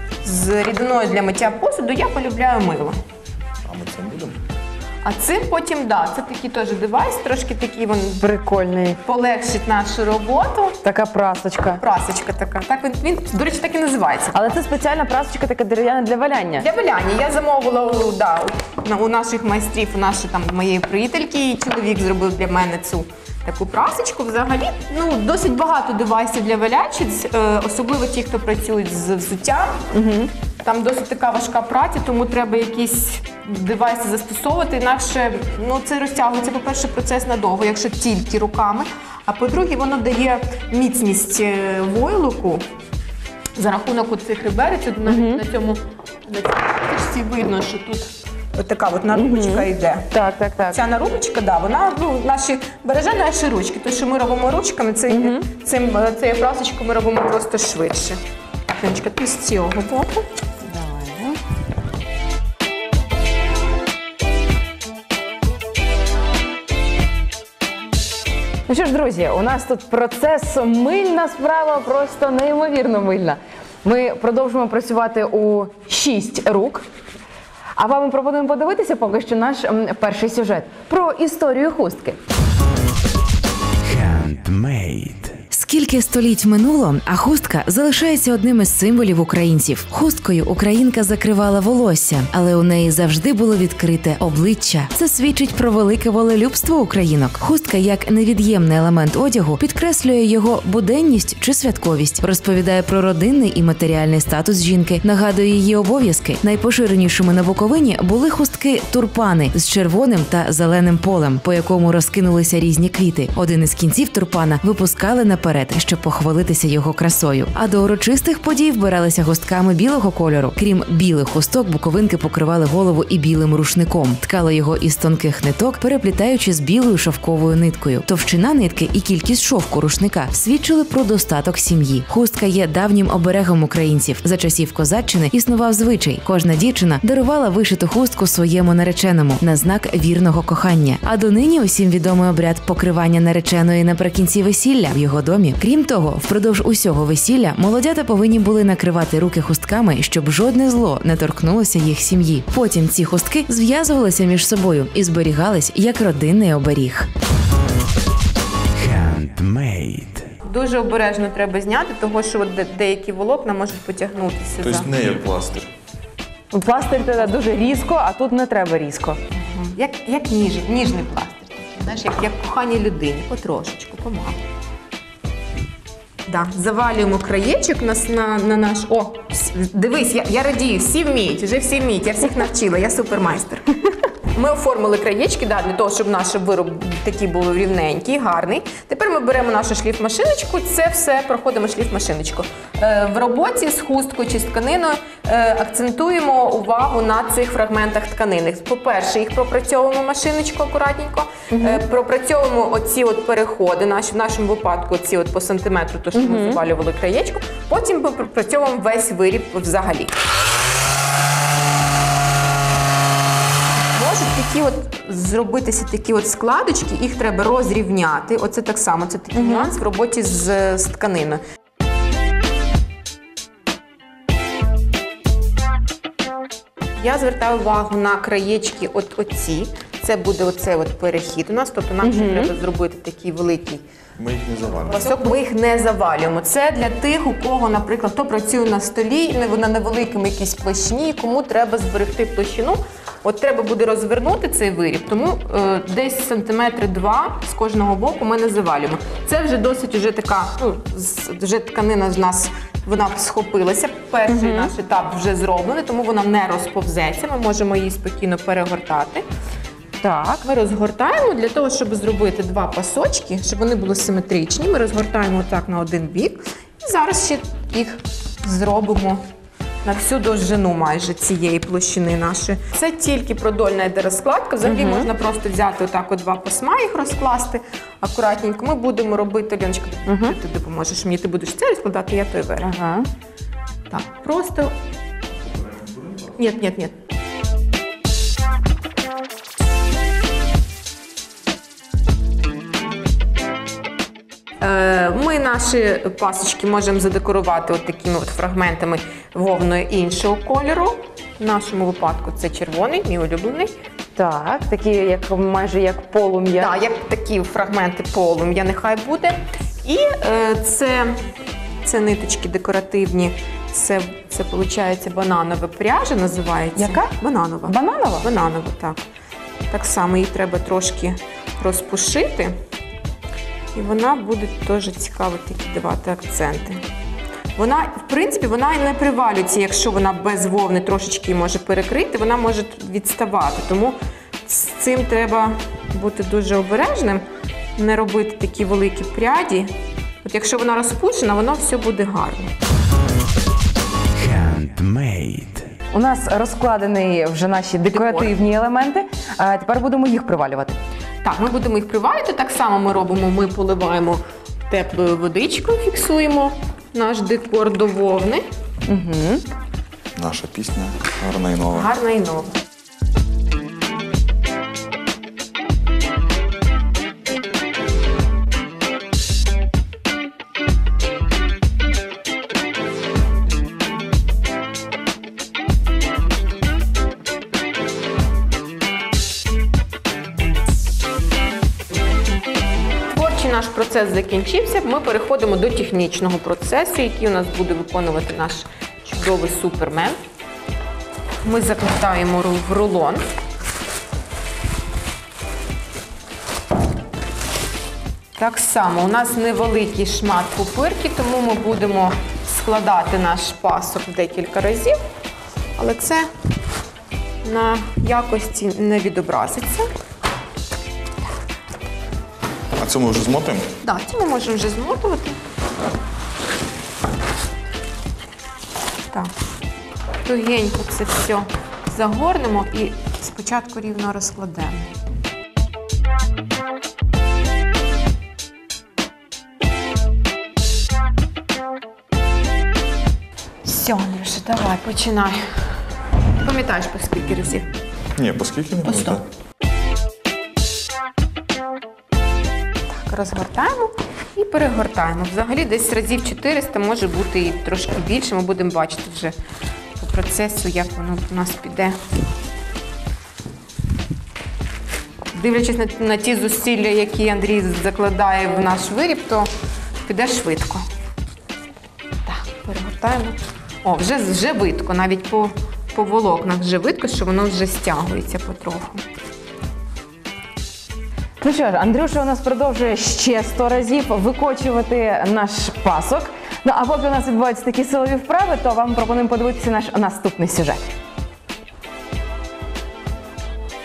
з рідиною для миття посуду. Я полюбляю мило. А цим потім, да, це такий теж девайс, трошки такий він Прикольний. полегшить нашу роботу. Така прасочка. Прасочка така. Так він, він, до речі, так і називається. Але це спеціальна прасочка така дерев'яна для валяння. Для валяння я замовила у, да, у, на- у наших майстрів, у нашої там моєї приятельки, і чоловік зробив для мене цю таку прасочку. Взагалі, ну досить багато девайсів для валянщиць, е, особливо ті, хто працюють з взуттям. Там досить така важка праця, тому треба якісь девайси застосовувати. Інакше ну це розтягується, по-перше, процес надовго, якщо тільки руками. А по-друге, воно дає міцність е, войлоку. За рахунок цих реберець, навіть на цьому на цій видно, що тут от така от нарубочка йде. Так, так, так. Ця нарубочка, да, вона ну, наші береже наші ручки. То, що ми робимо ручками, це, цим, е, цією прасочкою ми робимо просто швидше. Тонечка, ти з цього боку. Давай. Ну що ж, друзі, у нас тут процес мильна справа, просто неймовірно мильна. Ми продовжуємо працювати у шість рук. А вам ми пропонуємо подивитися поки що наш м, перший сюжет про історію хустки. Handmade. Скільки століть минуло, а хустка залишається одним із символів українців. Хусткою українка закривала волосся, але у неї завжди було відкрите обличчя. Це свідчить про велике волелюбство українок. Хустка, як невід'ємний елемент одягу, підкреслює його буденність чи святковість, розповідає про родинний і матеріальний статус жінки, нагадує її обов'язки. Найпоширенішими на Буковині були хустки турпани з червоним та зеленим полем, по якому розкинулися різні квіти. Один із кінців турпана випускали наперед, щоб похвалитися його красою. А до урочистих подій вбиралися густками білого кольору. Крім білих хусток, буковинки покривали голову і білим рушником, ткали його із тонких ниток, переплітаючи з білою шовковою ниткою. Товщина нитки і кількість шовку рушника свідчили про достаток сім'ї. Хустка є давнім оберегом українців. За часів козаччини існував звичай. Кожна дівчина дарувала вишиту хустку своєму нареченому на знак вірного кохання. А донині усім відомий обряд покривання нареченої наприкінці весілля в його домі. Крім того, впродовж усього весілля молодята повинні були накривати руки хустками, щоб жодне зло не торкнулося їх сім'ї. Потім ці хустки зв'язувалися між собою і зберігались як родинний оберіг. Handmade. Дуже обережно треба зняти, тому що от де- деякі волокна можуть потягнутися. Тобто не як пластир. Пластир тоді дуже різко, а тут не треба різко. Як, як ніж, ніжний пластир. такий, Знаєш, як, як коханій людині, потрошечку, помалу. Да. Завалюємо краєчок на, на, на наш. О, дивись, я, я радію, всі вміють, вже всі вміють, я всіх навчила, я супермайстер. Ми оформили краєчки да, для того, щоб наш вироб такий був рівненький, гарний. Тепер ми беремо нашу шліфмашиночку, це все проходимо шліфмашиночку. Е, в роботі з хусткою чи з тканиною е, акцентуємо увагу на цих фрагментах тканини. По-перше, їх пропрацьовуємо машиночку акуратненько, е, пропрацьовуємо оці от переходи, наші, в нашому випадку ці от по сантиметру, то що ми завалювали краєчку. Потім ми пропрацьовуємо весь виріб взагалі. Можуть такі от зробитися такі от складочки, їх треба розрівняти. Оце так само, це такий нюанс в роботі з, з тканиною. Я звертаю увагу на краєчки от оці. Це буде оцей от перехід у нас. Тобто нам ще треба зробити такий великий Ми їх не завалимо. пасок. Ми їх не завалюємо. Це для тих, у кого, наприклад, хто працює на столі на невеликому якійсь площині, кому треба зберегти площину. От треба буде розвернути цей виріб, тому е, десь сантиметри два з кожного боку ми не завалюємо. Це вже досить уже така, ну з- вже тканина з нас вона схопилася. Перший наш етап вже зроблений, тому вона не розповзеться. Ми можемо її спокійно перегортати. Так. Ми розгортаємо для того, щоб зробити два пасочки, щоб вони були симетричні. Ми розгортаємо так на один бік. І зараз ще їх зробимо на всю довжину майже цієї площини нашої. Це тільки продольна йде розкладка. Взагалі можна просто взяти отак от два пасма, їх розкласти акуратненько. Ми будемо робити, Леночка, ти, ти допоможеш мені, ти будеш це розкладати, я той верх. Ага. Так, просто. Ні, ні, ні. Наші пасочки можемо задекорувати от такими от фрагментами вовною іншого кольору. В нашому випадку це червоний, мій улюблений. Так, такі, як майже як полум'я. Так, як такі фрагменти полум'я нехай буде. І е, це, це ниточки декоративні. Це, це виходить бананова пряжа, називається. Яка? Бананова. Бананова? Бананова, так. Так само її треба трошки розпушити. І вона буде теж цікаво такі давати акценти. Вона, в принципі, вона і не привалюється, якщо вона без вовни трошечки може перекрити, вона може відставати. Тому з цим треба бути дуже обережним, не робити такі великі пряді. От якщо вона розпущена, воно все буде гарно. Handmade. У нас розкладені вже наші декоративні елементи. А тепер будемо їх привалювати. Так, ми будемо їх приварити. Так само ми робимо, ми поливаємо теплою водичкою, фіксуємо наш декор до вовни. Наша пісня гарна і нова. Гарна і нова. Процес закінчився, ми переходимо до технічного процесу, який у нас буде виконувати наш чудовий супермен. Ми закладаємо в рулон. Так само, у нас невеликий шмат пупирки, тому ми будемо складати наш пасок декілька разів, але це на якості не відобразиться. А це ми вже змотуємо? Так, це ми можемо вже змотувати. Так. Тугенько це все загорнемо і спочатку рівно розкладемо. Все, Андрюша, давай, починай. Пам'ятаєш по скільки разів? Ні, по скільки не пам'ятаю? Розгортаємо і перегортаємо. Взагалі десь разів 400, може бути і трошки більше. Ми будемо бачити вже по процесу, як воно у нас піде. Дивлячись на, на ті зусилля, які Андрій закладає в наш виріб, то піде швидко. Так, перегортаємо. О, вже, вже видко, навіть по, по волокнах вже видко, що воно вже стягується потроху. Ну що ж, Андрюша у нас продовжує ще 100 разів викочувати наш пасок. Ну а поки у нас відбуваються такі силові вправи, то вам пропонуємо подивитися наш наступний сюжет.